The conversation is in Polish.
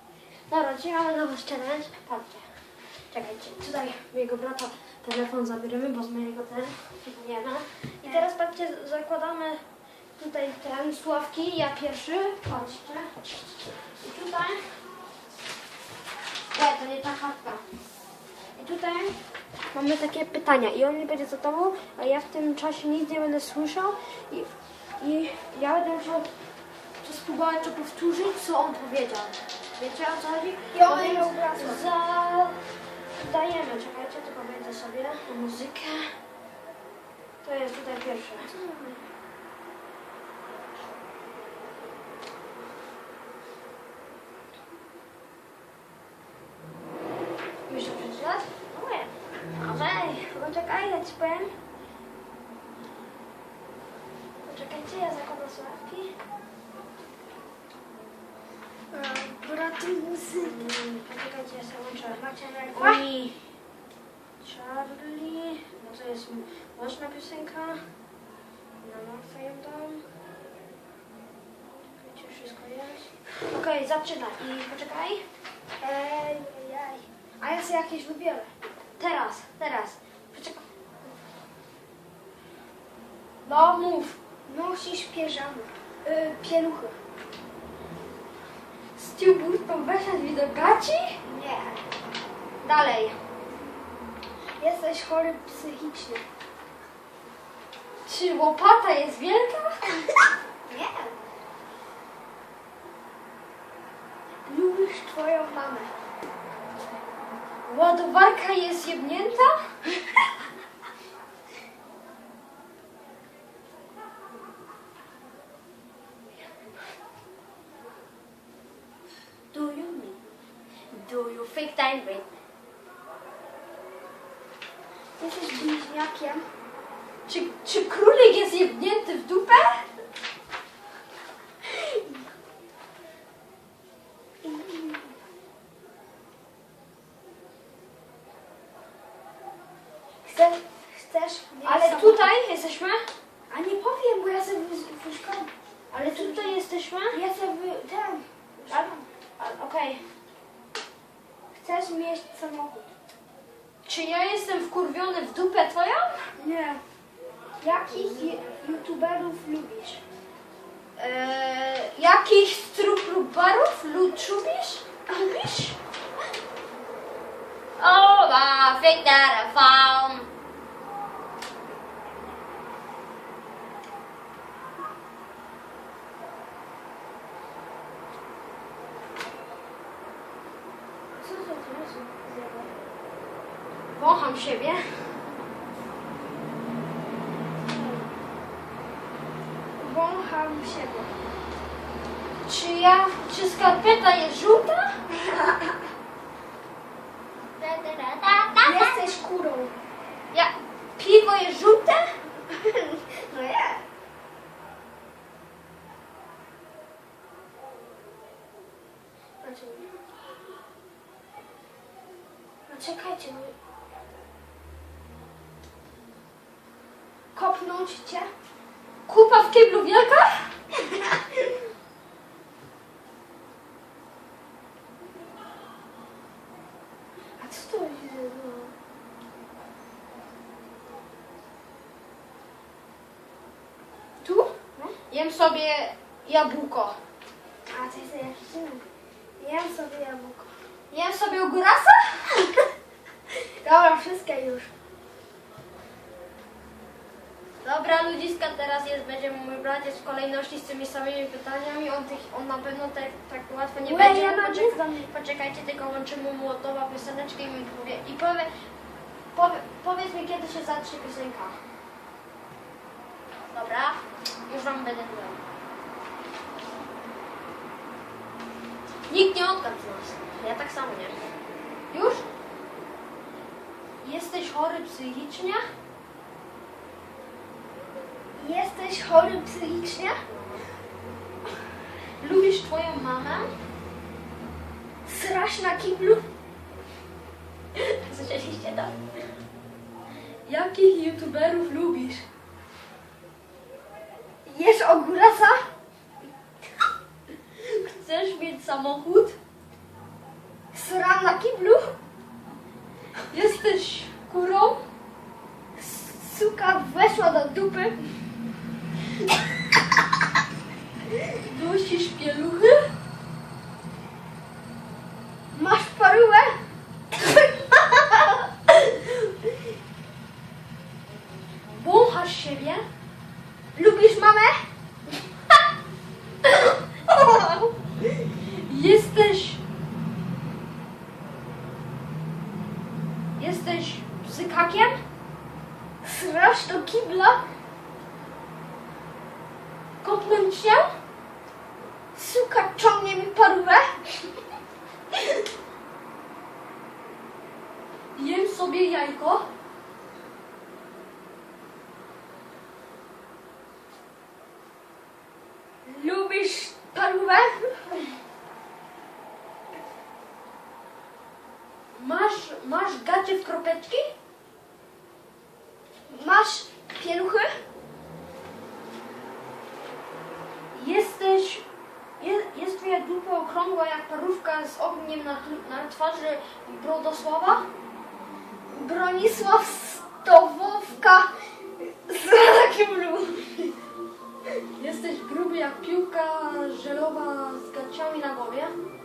Patrzcie, mamy nowy challenge. Patrzcie. Czekajcie, tutaj mojego brata telefon zabieramy, bo z mojego nie ma. I teraz patrzcie, zakładamy tutaj ten sławki, ja pierwszy. Patrzcie. I tutaj. Nie, to nie ta kartka. I tutaj mamy takie pytania i on nie będzie zadawał, a ja w tym czasie nic nie będę słyszał i, i ja będę musiał spróbować to powtórzyć, co on powiedział. Wiecie o co chodzi? No obraz. za... Dajemy, czekajcie, tylko wejdę sobie muzykę. To jest tutaj pierwsze. To przeczytać? Nie. Ojej, poczekaj, ja ci powiem. Poczekajcie, ja zakładam słuchawki. Braty Mm, Poczekajcie, ja sobie łączę. Macie Ła. Charlie. Charlie. No to jest głośna piosenka. Na martwę ją dam. Czekajcie, wszystko jest. Okej, zaczynaj. I poczekaj. Ej, ej. A ja sobie jakieś wybiorę. Teraz, teraz. Poczekaj. No mów. Nosisz piżamy. Y, pieluchy. Burton weszedł mi do gaci? Nie. Dalej. Jesteś chory psychicznie. Czy łopata jest wielka? Nie. Lubisz twoją mamę. Ładowarka jest jebnięta? I'm real? Jesteś bliźniakiem. Czy, czy królik jest jebnięty w dupę? Chcesz, chcesz Ale samochód? tutaj jesteśmy? A nie powiem, bo ja sobie wys- wyszukam. Ale tutaj jesteśmy? Ja sobie ten. Okej. Chcesz mieć samochód? Czy ja jestem wkurwiony w dupę twoją? Nie. Jakich je- youtuberów lubisz? Eee, jakichś trup lub barów? Lud lubisz? Lubisz? Oh, I think that I found. Co to jest? Wącham siebie. Wącham siebie. Czy ja, czy skarpeta jest żółta? Jesteś kurą. Ja, piwo jest żółte? No nie. Znaczy... No czekajcie, no... Kopnąć cię? Kupa w kiblu wielka? A co to jest? No? Tu? Jem sobie jabłko. A jakiś inny. Jem sobie jabłko. Jem sobie ogórasa? Dobra, wszystkie już. Dobra, ludziska, teraz jest, będzie mój brat jest w kolejności z tymi samymi pytaniami. On, tych, on na pewno tak, tak łatwo nie Ue, będzie. ja mam poczek- nic do mnie. poczekajcie, tylko łączymy mu Łotowa pioseneczkę i mi powie. I powie, powie, powiedz mi, kiedy się zacznie piosenka. Dobra, już wam będę mówił. Nikt nie odgadł z nas. Ja tak samo nie. Już? Jesteś chory psychicznie? Jesteś chory psychicznie? Lubisz twoją mamę? Srasz na kiblu? Słyszeliście to? Jakich youtuberów lubisz? Jesz ogórasa? Chcesz mieć samochód? Sram na kiblu. Jesteś kurą? Suka weszła do dupy. Nosisz pieluchy? Masz parówę. Wąchasz siebie? Lubisz mamę? Jesteś... Jesteś psykakiem? Srasz do kibla. Kopnąć się? Suka ciągnie mi parówę. Jem sobie jajko? Lubisz parówę? Masz, masz gacie w kropeczki? Masz pieluchy? Jesteś... Je, twoja dupa okrągła jak parówka z ogniem na, na twarzy Brodosława? Bronisław Stowowka. Sra na kiblu. Jesteś gruby jak piłka żelowa z gaciami na głowie?